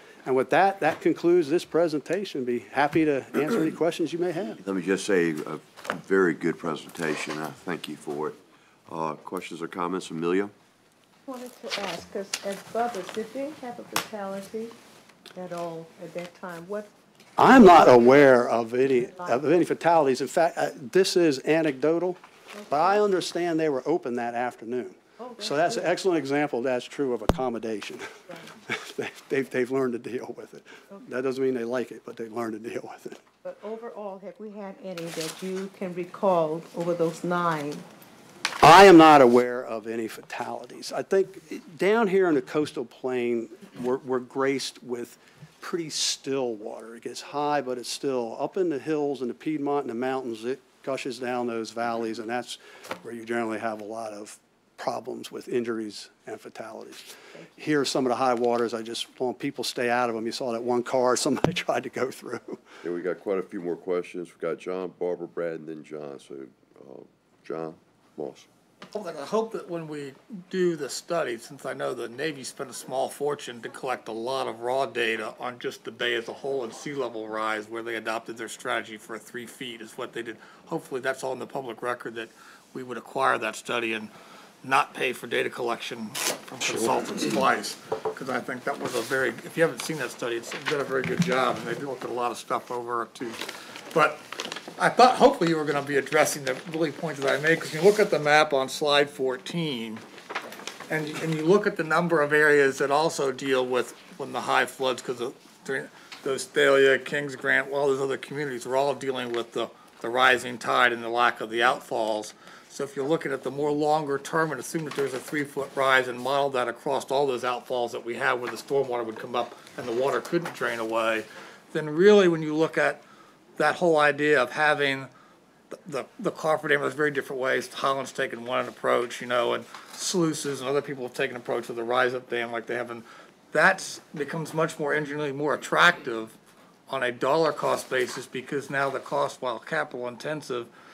And with that, that concludes this presentation. Be happy to answer any questions you may have. Let me just say, a very good presentation. I thank you for it. Uh, Questions or comments, Amelia? I wanted to ask, because at Bubba's, did they have a fatality at all at that time? What, I'm not aware of any, of any fatalities. In fact, uh, this is anecdotal, but I understand they were open that afternoon. Oh, So that's that's an excellent example, that's true of accommodation. They- They've, they've learned to deal with it. Okay. That doesn't mean they like it, but they've learned to deal with it. but overall, have we had any that you can recall over those nine? I am not aware of any fatalities. I think down here in the coastal plain, we're, we're graced with pretty still water. It gets high, but it's still. Up in the hills and the Piedmont and the mountains, it gushes down those valleys, and that's where you generally have a lot of problems with injuries and fatalities. Here, are some of the high waters, I just want people stay out of them. You saw that one car somebody tried to go through. Yeah, we got quite a few more questions. We've got John, Barbara, Brad, and then John. So, uh, John Well, I hope that when we do the study, since I know the Navy spent a small fortune to collect a lot of raw data on just the bay as a whole and sea level rise, where they adopted their strategy for three feet is what they did. Hopefully, that's all in the public record, that we would acquire that study and not pay for data collection from consultants twice. Because I think that was a very, if you haven't seen that study, it's done a very good job, and they looked at a lot of stuff over too. But I thought hopefully you were gonna be addressing the really points that I made, because you look at the map on slide fourteen, and, you- and you look at the number of areas that also deal with when the high floods, because of, those Thalia, Kings Grant, all those other communities are all dealing with the, the rising tide and the lack of the outfalls. So if you're looking at the more longer term and assume that there's a three-foot rise and model that across all those outfalls that we have where the stormwater would come up and the water couldn't drain away, then really when you look at that whole idea of having the, the Dam, there's very different ways. Holland's taken one approach, you know, and sluices and other people have taken approach with the rise up dam like they have in, that becomes much more engineering, more attractive on a dollar cost basis because now the cost, while capital intensive,